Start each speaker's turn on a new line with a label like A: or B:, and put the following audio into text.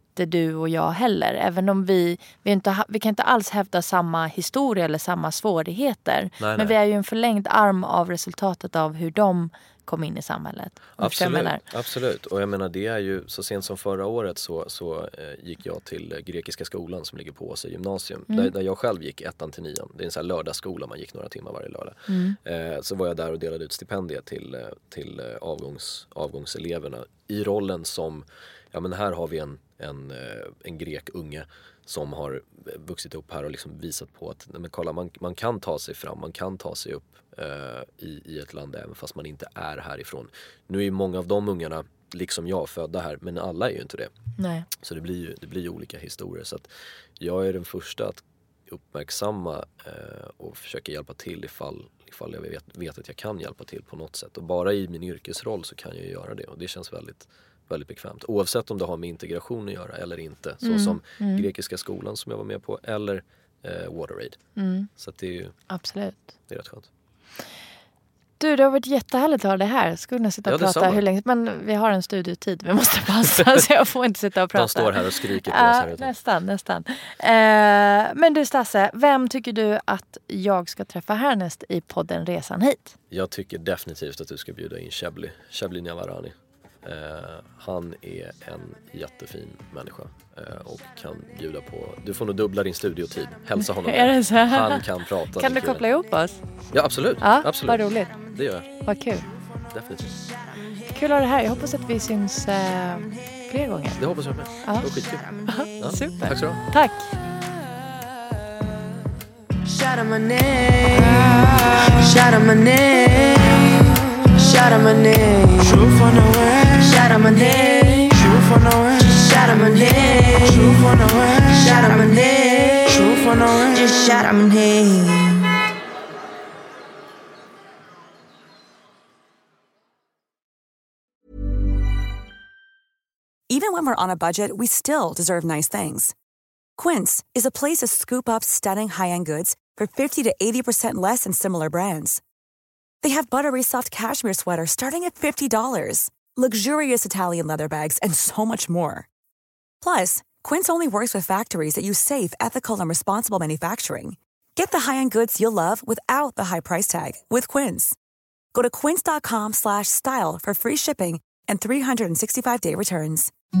A: du och jag heller. Även om vi, vi, inte, vi kan inte alls hävda samma historia eller samma svårigheter.
B: Nej,
A: Men
B: nej.
A: vi är ju en förlängd arm av resultatet av hur de kom in i samhället.
B: Absolut, absolut. Och jag menar det är ju så sent som förra året så, så eh, gick jag till eh, Grekiska skolan som ligger på Åse gymnasium.
A: Mm.
B: Där, där jag själv gick ettan till nian. Det är en sån här lördagsskola, man gick några timmar varje lördag.
A: Mm.
B: Eh, så var jag där och delade ut stipendier till, eh, till eh, avgångs, avgångseleverna i rollen som, ja men här har vi en, en, eh, en grek unge som har eh, vuxit upp här och liksom visat på att nej men kolla, man, man kan ta sig fram, man kan ta sig upp eh, i, i ett land även fast man inte är härifrån. Nu är ju många av de ungarna, liksom jag, födda här men alla är ju inte det.
A: Nej.
B: Så det blir ju det blir olika historier. Så att jag är den första att uppmärksamma eh, och försöka hjälpa till ifall, ifall jag vet, vet att jag kan hjälpa till på något sätt. Och bara i min yrkesroll så kan jag göra det och det känns väldigt, väldigt bekvämt. Oavsett om det har med integration att göra eller inte. Så
A: Mm,
B: som
A: mm.
B: Grekiska skolan som jag var med på eller eh, WaterAid.
A: Mm,
B: Så det är ju
A: absolut.
B: det är rätt skönt.
A: Du, det har varit jättehärligt att ha dig här. Skulle kunna sitta och
B: Ja,
A: prata
B: detsamma.
A: hur länge Men vi har en studiotid. Vi måste passa så jag får inte sitta och prata.
B: De står här och skriker på oss här ute.
A: nästan, nästan. Eh, men du Stasse, vem tycker du att jag ska träffa härnäst i podden Resan hit?
B: Jag tycker definitivt att du ska bjuda in Shebly, Shebly Nyavarani. Eh, han är en jättefin människa eh, och kan bjuda på, du får nog dubbla din studiotid, hälsa honom
A: Är det så?
B: Han kan prata.
A: Kan du koppla ihop oss?
B: Ja absolut,
A: Ja,
B: absolut.
A: vad roligt.
B: Det gör jag,
A: Vad kul.
B: definitivt.
A: Kul att ha dig här. Jag hoppas att vi syns eh, fler gånger.
B: Det hoppas jag med.
A: Ja.
B: Det var skitkul. Ja,
A: Super.
B: Tack så du ha.
A: Tack.
C: Shout out my name. Shout out my name. Shout out my name. Shout out my name. Shout out my name. Shout out my name. Just shout out my name.
D: Even when we're on a budget, we still deserve nice things. Quince is a place to scoop up stunning high-end goods for 50 to 80% less than similar brands. They have buttery soft cashmere sweaters starting at $50, luxurious Italian leather bags, and so much more. Plus, Quince only works with factories that use safe, ethical, and responsible manufacturing. Get the high-end goods you'll love without the high price tag with Quince. Go to quince.com slash style for free shipping and 365-day returns.